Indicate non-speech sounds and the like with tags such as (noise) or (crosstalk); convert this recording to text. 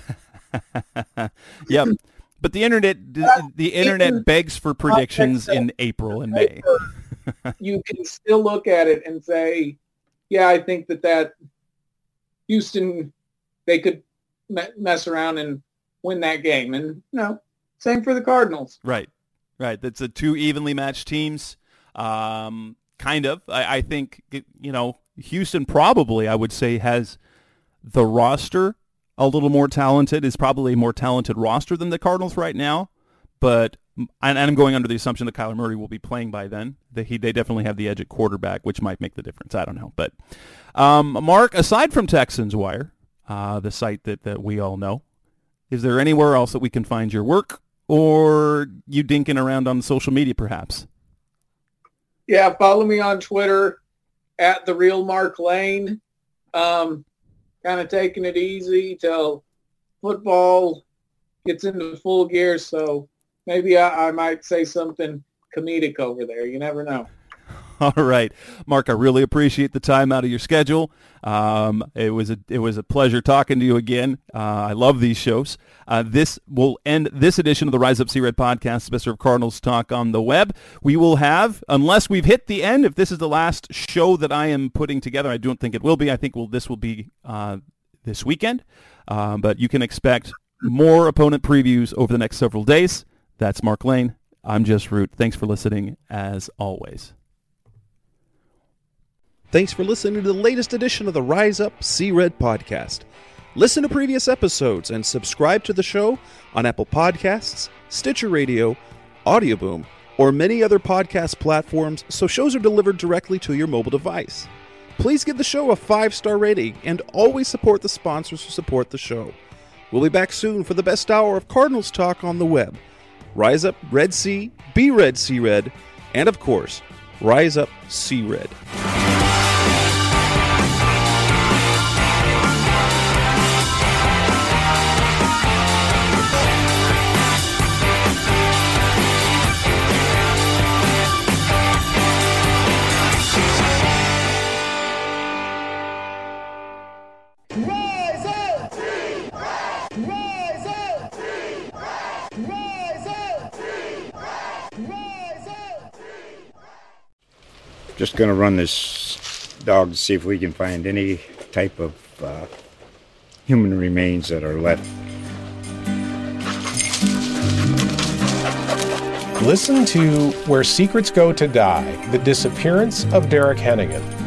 yep. But the internet the internet begs for predictions in April and May. you can still look at it and say, yeah, I think that that Houston, they could mess around and win that game. And, you know, same for the Cardinals. Right, right. That's a two evenly matched teams. Um, kind of. I, I think you know Houston probably I would say has the roster a little more talented. Is probably a more talented roster than the Cardinals right now. But and I'm going under the assumption that Kyler Murray will be playing by then. That he they definitely have the edge at quarterback, which might make the difference. I don't know. But um, Mark, aside from Texans Wire, uh, the site that, that we all know, is there anywhere else that we can find your work or you dinking around on social media perhaps? Yeah, follow me on Twitter at the real Mark Lane. Um, kind of taking it easy till football gets into full gear. So maybe I, I might say something comedic over there. You never know. (laughs) All right, Mark. I really appreciate the time out of your schedule. Um, it was a it was a pleasure talking to you again. Uh, I love these shows. Uh, this will end this edition of the Rise Up Sea Red podcast, Mr. of Cardinals talk on the web. We will have, unless we've hit the end, if this is the last show that I am putting together, I don't think it will be. I think will this will be uh, this weekend, uh, but you can expect more opponent previews over the next several days. That's Mark Lane. I'm Jess Root. Thanks for listening, as always. Thanks for listening to the latest edition of the Rise Up Sea Red podcast. Listen to previous episodes and subscribe to the show on Apple Podcasts, Stitcher Radio, Audioboom, or many other podcast platforms so shows are delivered directly to your mobile device. Please give the show a five star rating and always support the sponsors who support the show. We'll be back soon for the best hour of Cardinals talk on the web. Rise Up Red Sea, Be Red Sea Red, and of course, Rise Up Sea Red. Just gonna run this dog to see if we can find any type of uh, human remains that are left. Listen to Where Secrets Go to Die The Disappearance of Derek Hennigan.